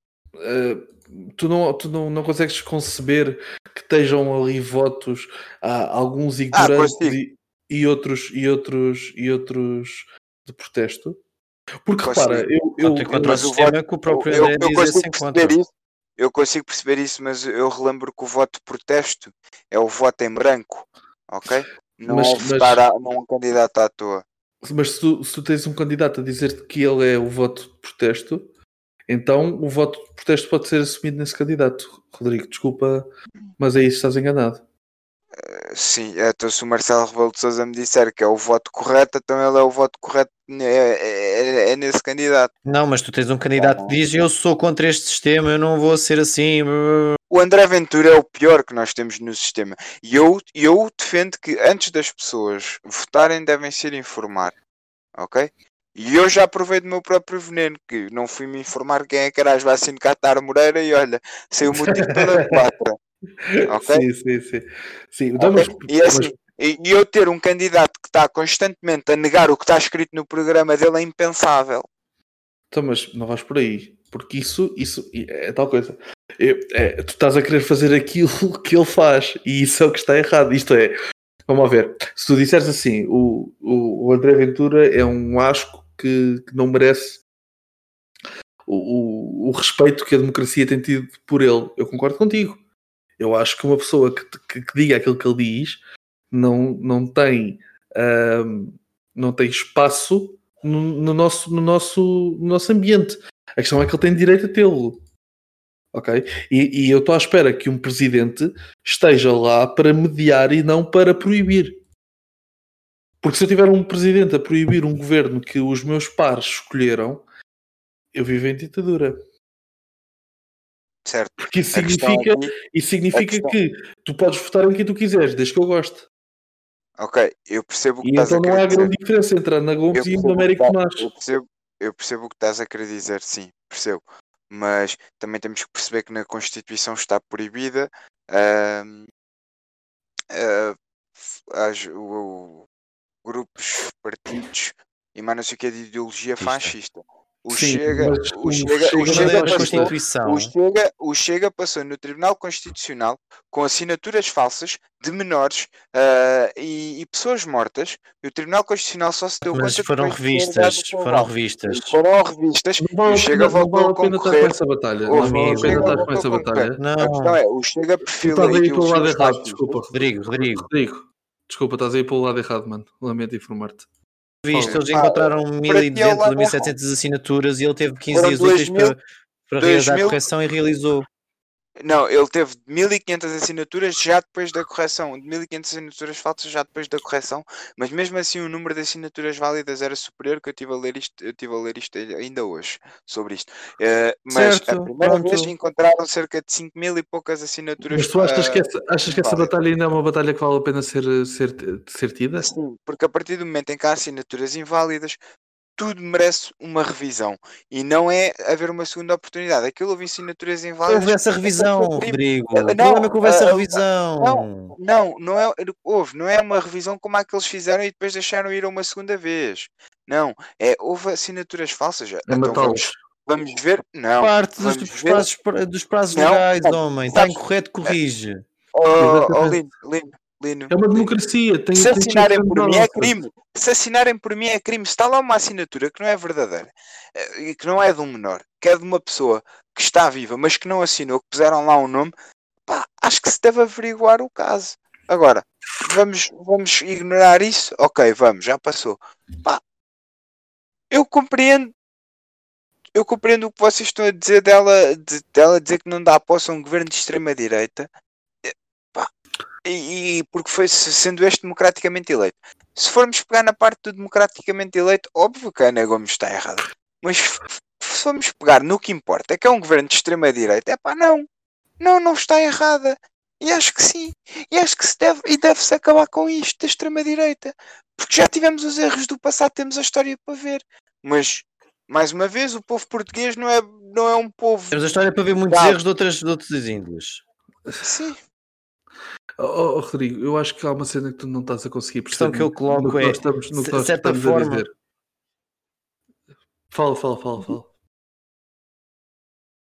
Uh, tu não, tu não, não consegues conceber que estejam ali votos a alguns ignorantes consigo. e, e outros e outros e outros de protesto? Porque Consigo. repara, eu, eu, tem contra o mas o sistema que o próprio eu, André eu diz consigo perceber isso. Eu consigo perceber isso, mas eu relembro que o voto de protesto é o voto em branco, ok? Não Mas- é mas- votar a, não um candidato à toa. mas se tu, se tu tens um candidato a dizer que ele é o voto de protesto, então o voto de protesto pode ser assumido nesse candidato. Rodrigo, desculpa, mas aí estás enganado. Sim, então se o Marcelo Rebelo de Sousa me disser que é o voto correto, então ele é o voto correto, é, é- é nesse candidato. Não, mas tu tens um candidato que diz eu sou contra este sistema, eu não vou ser assim. O André Ventura é o pior que nós temos no sistema. E eu, eu defendo que antes das pessoas votarem devem se ir informar. Ok? E eu já provei do meu próprio veneno, que não fui me informar quem é que era as vacinas Catar Moreira e olha, sei o motivo pela quatro. Ok? Sim, sim, sim. sim. Então, mas- Ok? E assim, e e eu ter um candidato que está constantemente a negar o que está escrito no programa dele é impensável. Então, mas não vais por aí, porque isso, isso é tal coisa. Eu- é, tu estás a querer fazer aquilo que ele faz e isso é o que está errado. Isto é, vamos ver. Se tu disseres assim, o, o, o André Ventura é um asco que, que não merece o, o, o respeito que a democracia tem tido por ele, eu concordo contigo. Eu acho que uma pessoa que, que, que diga aquilo que ele diz não, não tem. ahm, não tem espaço no, no nosso, no, nosso, no nosso ambiente. A questão é que ele tem direito a tê-lo. Ok? E, e eu estou à espera que um presidente esteja lá para mediar e não para proibir. Porque se eu tiver um presidente a proibir um governo que os meus pares escolheram, eu vivo em ditadura. Certo. Porque isso A questão significa, aqui- isso significa questão- que tu podes votar em quem tu quiseres, desde que eu goste. Ok, eu percebo o que E estás então a não querer há dizer. grande diferença entre a Ana Gomes Eu e o Américo tá- Tomás. eu, percebo, eu percebo o que estás a querer dizer, sim, percebo. Mas também temos que perceber que na Constituição está proibida ah, f- as- o- grupos, partidos e mais não sei o que de ideologia fascista. O Sim, Chega, mas o o Chega, Chega o não Chega a passou, o Chega, o Chega passou no Tribunal Constitucional com assinaturas falsas de menores ah, e, e pessoas mortas. E o Tribunal Constitucional só se deu Mas conta foram revistas, foram revistas. Foram revistas Não o a Chega não voltou vale a a concorrer. essa batalha. Não vale o a pena Chega estar com essa a batalha. A questão Não, é, o Chega Tu perfila estás aí para o ideologias lado errado, desculpa. Rodrigo, Rodrigo. Rodrigo, desculpa, estás aí para o lado errado, mano. Lamento informar-te. Visto, eles encontraram para ti é o 1200 lado ou 1700 assinaturas e ele teve 15 Foram dias úteis 2000, para, para realizar a 2000. correção e realizou. Não, ele teve 1500 assinaturas já depois da correção, 1500 assinaturas falsas já depois da correção, mas mesmo assim o número de assinaturas válidas era superior, que eu estive a ler isto, eu tive a ler isto ainda hoje sobre isto. Eh, mas a Certo, primeira pronto. vez encontraram cerca de 5 mil e poucas assinaturas. Mas tu achas que essa, achas que essa batalha ainda é uma batalha que vale a pena ser, ser, ser tida? Sim, porque a partir do momento em que há assinaturas inválidas, tudo merece uma revisão e não é haver uma segunda oportunidade. Aquilo houve assinaturas inválidas. Houve essa revisão. Rodrigo. Eh, O não, problema é que houve essa ah, ah, revisão. Não, não é, houve, não é uma revisão como a que eles fizeram e depois deixaram ir a uma segunda vez. Não, é, houve assinaturas falsas. É Então vamos, vamos ver? Não. Parte dos, dos ver. prazos, dos prazos Não, legais, não, homem. Está sabes- incorreto, corrige. Oh, oh, Exatamente. Lino, Lino. É uma democracia. Tem, Se tem assinarem por mim é crime. Se assinarem por mim é crime. Se está lá uma assinatura que não é verdadeira eh, e que não é de um menor, que é de uma pessoa que está viva, mas que não assinou, que puseram lá um nome, pá, acho que se deve averiguar o caso. Agora, vamos, vamos ignorar isso? Ok, vamos, já passou. Pá, eu compreendo. Eu compreendo o que vocês estão a dizer dela, de- dela dizer que não dá posse a um governo de extrema-direita. E, e porque foi se- sendo este democraticamente eleito. Se formos pegar na parte do democraticamente eleito, óbvio que a Ana Gomes está errada. Mas se formos pegar no que importa, que é um governo de extrema-direita, é pá, não. Não, não está errada. E acho que sim. E acho que se deve, e deve-se acabar com isto da extrema-direita. Porque já tivemos os erros do passado, temos a história para ver. Mas, mais uma vez, o povo português não é, não é um povo. Temos a história para ver muitos erros de, outras, de outros índios. Sim. Oh, oh, Rodrigo, eu acho que há uma cena que tu não estás a conseguir A questão perceber. que eu coloco no que é, estamos, no que de nós certa estamos forma- a dizer. Fala, fala, fala, fala.